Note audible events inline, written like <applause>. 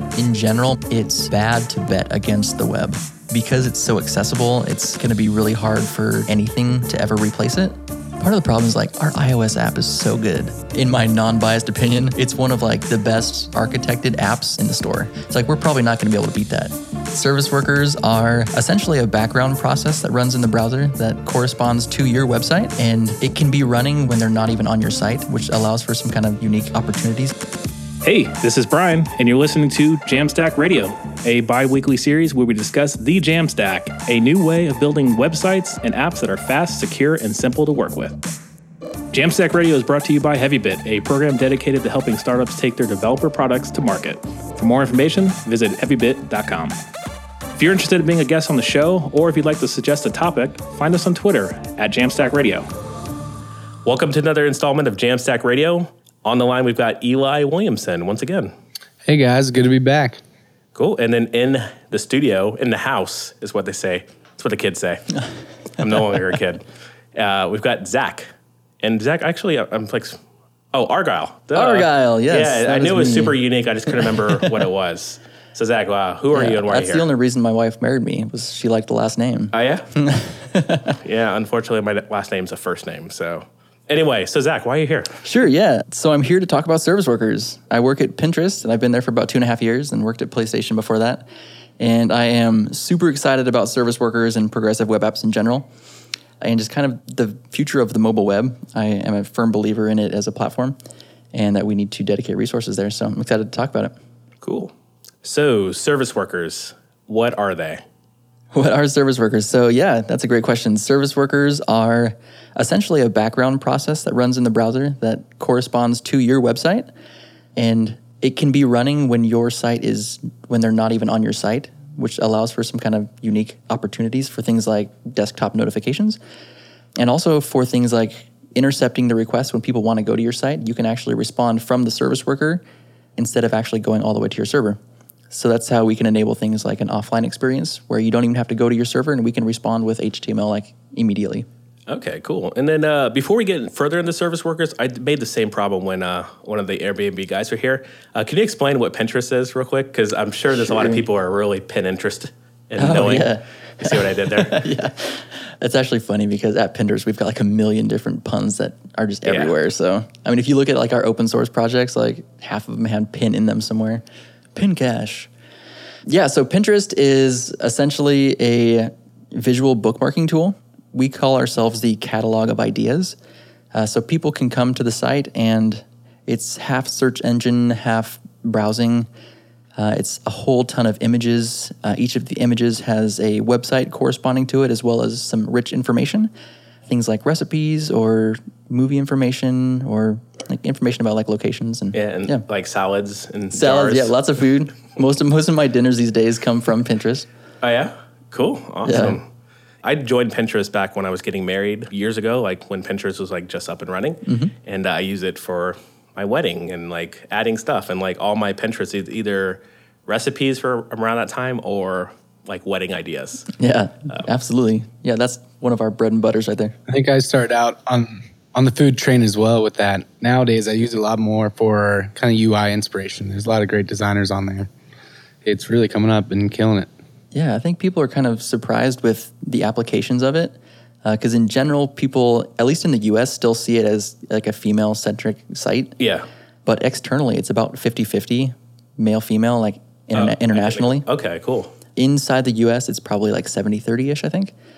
In general, it's bad to bet against the web. Because it's so accessible, it's going to be really hard for anything to ever replace it. Part of the problem is like our iOS app is so good. In my non-biased opinion, it's one of like the best architected apps in the store. It's like we're probably not going to be able to beat that. Service workers are essentially a background process that runs in the browser that corresponds to your website and it can be running when they're not even on your site, which allows for some kind of unique opportunities. Hey, this is Brian, and you're listening to Jamstack Radio, a bi weekly series where we discuss the Jamstack, a new way of building websites and apps that are fast, secure, and simple to work with. Jamstack Radio is brought to you by HeavyBit, a program dedicated to helping startups take their developer products to market. For more information, visit heavybit.com. If you're interested in being a guest on the show, or if you'd like to suggest a topic, find us on Twitter at Jamstack Radio. Welcome to another installment of Jamstack Radio. On the line, we've got Eli Williamson once again. Hey guys, good to be back. Cool. And then in the studio, in the house, is what they say. That's what the kids say. I'm no longer a kid. <laughs> Uh, we've got Zach. And Zach, actually, I'm like, oh, Argyle. Duh. Argyle, yes, Yeah, that I was knew it was me. super unique. I just couldn't remember <laughs> what it was. So, Zach, wow, who are you and why are That's the only reason my wife married me was she liked the last name. Oh, yeah? <laughs> yeah, unfortunately, my last name's a first name. So, anyway, so Zach, why are you here? Sure, yeah. So I'm here to talk about service workers. I work at Pinterest, and I've been there for about two and a half years, and worked at PlayStation before that. And I am super excited about service workers and progressive web apps in general, and just kind of the future of the mobile web. I am a firm believer in it as a platform, and that we need to dedicate resources there. So I'm excited to talk about it. Cool. So, service workers, what are they? <laughs> What are service workers? So, yeah, that's a great question. Service workers are essentially a background process that runs in the browser that corresponds to your website. And it can be running when your site is, when they're not even on your site, which allows for some kind of unique opportunities for things like desktop notifications. And also for things like intercepting the request when people want to go to your site, you can actually respond from the service worker instead of actually going all the way to your server. So that's how we can enable things like an offline experience where you don't even have to go to your server and we can respond with HTML like immediately. Okay, cool. And then uh, before we get further into service workers, I made the same problem when uh, one of the Airbnb guys were here. Uh, can you explain what Pinterest is real quick? Because I'm sure there's a lot of people who are really pin interest in Oh, knowing. yeah. You see what I did there? <laughs> That's actually funny because at Pinterest we've got like a million different puns that are just Yeah. everywhere. So I mean, if you look at like our open source projects, like half of them have pin in them somewhere. Pin cache. Yeah. So Pinterest is essentially a visual bookmarking tool. We call ourselves the catalog of ideas. Uh, so people can come to the site and it's half search engine, half browsing. Uh, it's a whole ton of images. Uh, each of the images has a website corresponding to it, as well as some rich information, things like recipes or movie information or like information about like locations and Yeah, and like salads and salads. jars. Yeah, lots of food. <laughs> most of most of my dinners these days come from Pinterest. Oh yeah, cool, awesome. I joined Pinterest back when I was getting married years ago, like when Pinterest was like just up and running, Mm-hmm. and I use it for my wedding and like adding stuff and like all my Pinterest is either recipes for around that time or like wedding ideas. Yeah, absolutely. Yeah, that's one of our bread and butters right there. I think I started out on on the food train as well with that. Nowadays, I use it a lot more for kind of UI inspiration. There's a lot of great designers on there. It's really coming up and killing it. Yeah, I think people are kind of surprised with the applications of it. Uh, because in general, people, at least in the US, still see it as like a female centric site. Yeah. But externally, it's about 50 50 male female, like oh, interna- Oh, internationally. Okay, cool. Inside the US, it's probably like 70 30 ish, I think.